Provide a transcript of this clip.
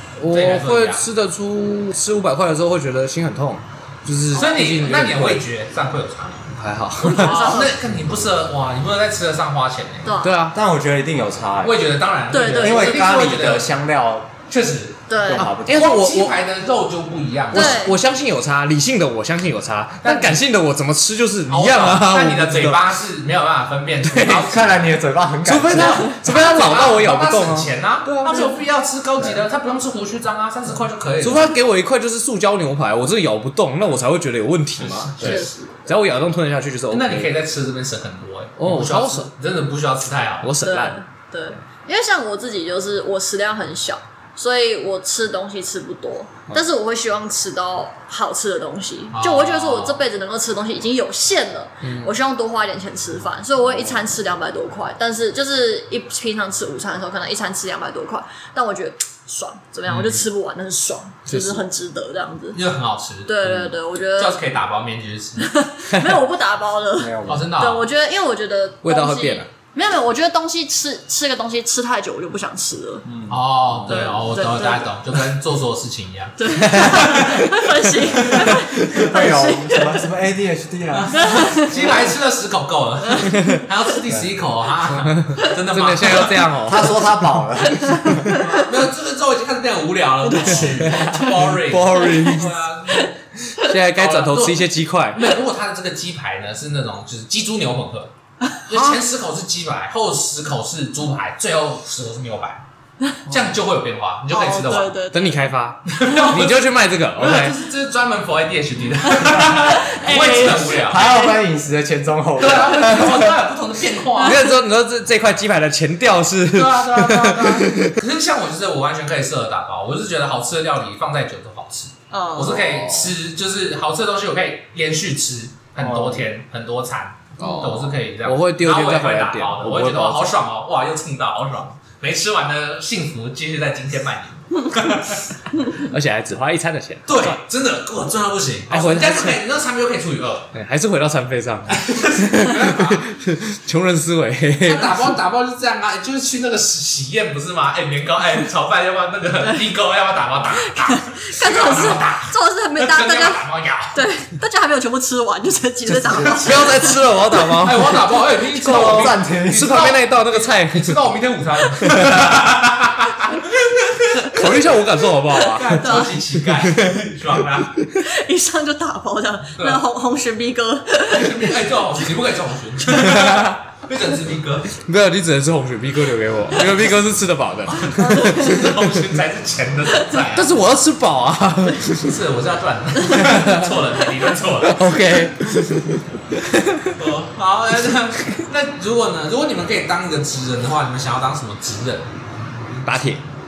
我对还是不一会样吃得出吃五百块的时候会觉得心很痛，就是所以毕竟你有那点你的贵味觉上会有差别。还好， 哦那看你不适合哇，你不能在吃得上花钱对呢。啊对啊，但我觉得一定有差欸，味觉得当然，对对味觉因一为定是咖会喱觉的得香料确实，对用，法不同因为我鸡我排的肉就不一样。对我我相信有差，理性的我相信有差，但感性的我怎么吃就是好一样啊。那我你的不知嘴道，巴是没有办法分辨出 来。 看来你的嘴巴很除敢非吃他，除非他老到我咬不动他啊省，钱啊，对啊他没有必要吃高级的，他不用吃胡须章啊，三十块就可以除了。非他给我一块就是塑胶牛排，我真的咬不动，那我才会觉得有问题嘛。对确实，只要我咬得动吞得下去就是 OK。哦那你可以在吃这边省很多哎，哦你不需要超吃省，真的不需要吃太好。我省对烂，对，因为像我自己就是我食量很小，所以我吃东西吃不多，但是我会希望吃到好吃的东西哦。就我会觉得说，我这辈子能够吃的东西已经有限了，我希望多花一点钱吃饭，所以我会一餐吃两百多块。但是就是一平常吃午餐的时候，可能一餐吃两百多块，但我觉得爽，怎么样？我就吃不完，但是爽，确就实是很值得这样子。因为很好吃。对对对，我觉这得要是可以打包面去 吃。没有，我不打包了。没有哦，吧？真的啊、对，我觉得，因为我觉得东西味道会变啊。没有没有，我觉得东西吃吃个东西吃太久，我就不想吃了。哦，对哦，我懂，对我对大概懂，就跟做所有事情一样。对， 会分心，会会分有心。什么什么 ADHD 啊？今来吃了十口够 了，还要吃第十一口啊？真的真吗？的现在都这样哦、他说他饱了没有，这个之后已经开始变得无聊了，不吃 boring。 ，boring， 对啊，现在该转头吃一些鸡块。没有。如果他的这个鸡排呢是那种就是鸡猪牛混 合，就前十口是鸡排，后十口是猪排，最后十口是牛排， 这样就会有变化，你就可以吃得哦完。对对，等你开 发，你就去卖这个没有，这，OK？是这是专门 for ADHD 的，哎不会吃得很无聊。还要分饮食的前中后啊对。啊，我当然有不同的变化 啊你。那时候你说这这块鸡排的前调是对啊，对啊，对啊， 对啊。可是像我就是我完全可以适合打包，我是觉得好吃的料理放再久都好吃，我嗯，是可以吃，就是好吃的东西我可以连续吃很多天、很多餐，对我是可以这样。我会丢然后我也丢在会回来打点包的，我我会不觉会得哇包好爽哦，哇又蹭到好爽，没吃完的幸福继续在今天蔓延。而且还只花一餐的钱，对，真的给我赚到不行，哎我但是可以，那餐费又可以除以 二，对，还是回到餐费上，没办法。 穷人思维。那打包打包就这样啊，就是去那个喜宴不是吗？哎，年糕，哎，炒饭，要不要那个 地沟，要不要打包打打？但这种事打包打，这种事还没有大大家大家家打包 咬。对大家还没有全部吃完，就直接急着打包。不要再吃了，我要打哎，包。我打包，哎，你知道我明暂停， 吃旁边那一道那个菜， 知道我明天午餐，考虑一下我感受好不好啊？干超级乞丐， 啊爽啦！一上就打包这样，对啊那红红雪逼哥，你可以叫我，你不可以叫我 学，被整只逼哥，没有，你只能吃红雪碧哥留给我，因为碧哥是吃得饱的，这红学才是钱的所在啊。但是我要吃饱啊。不是，我是要赚的， 错了，理论错了。 OK，哦，好，那那如果呢？如果你们可以当一个职人的话，你们想要当什么职人？打铁。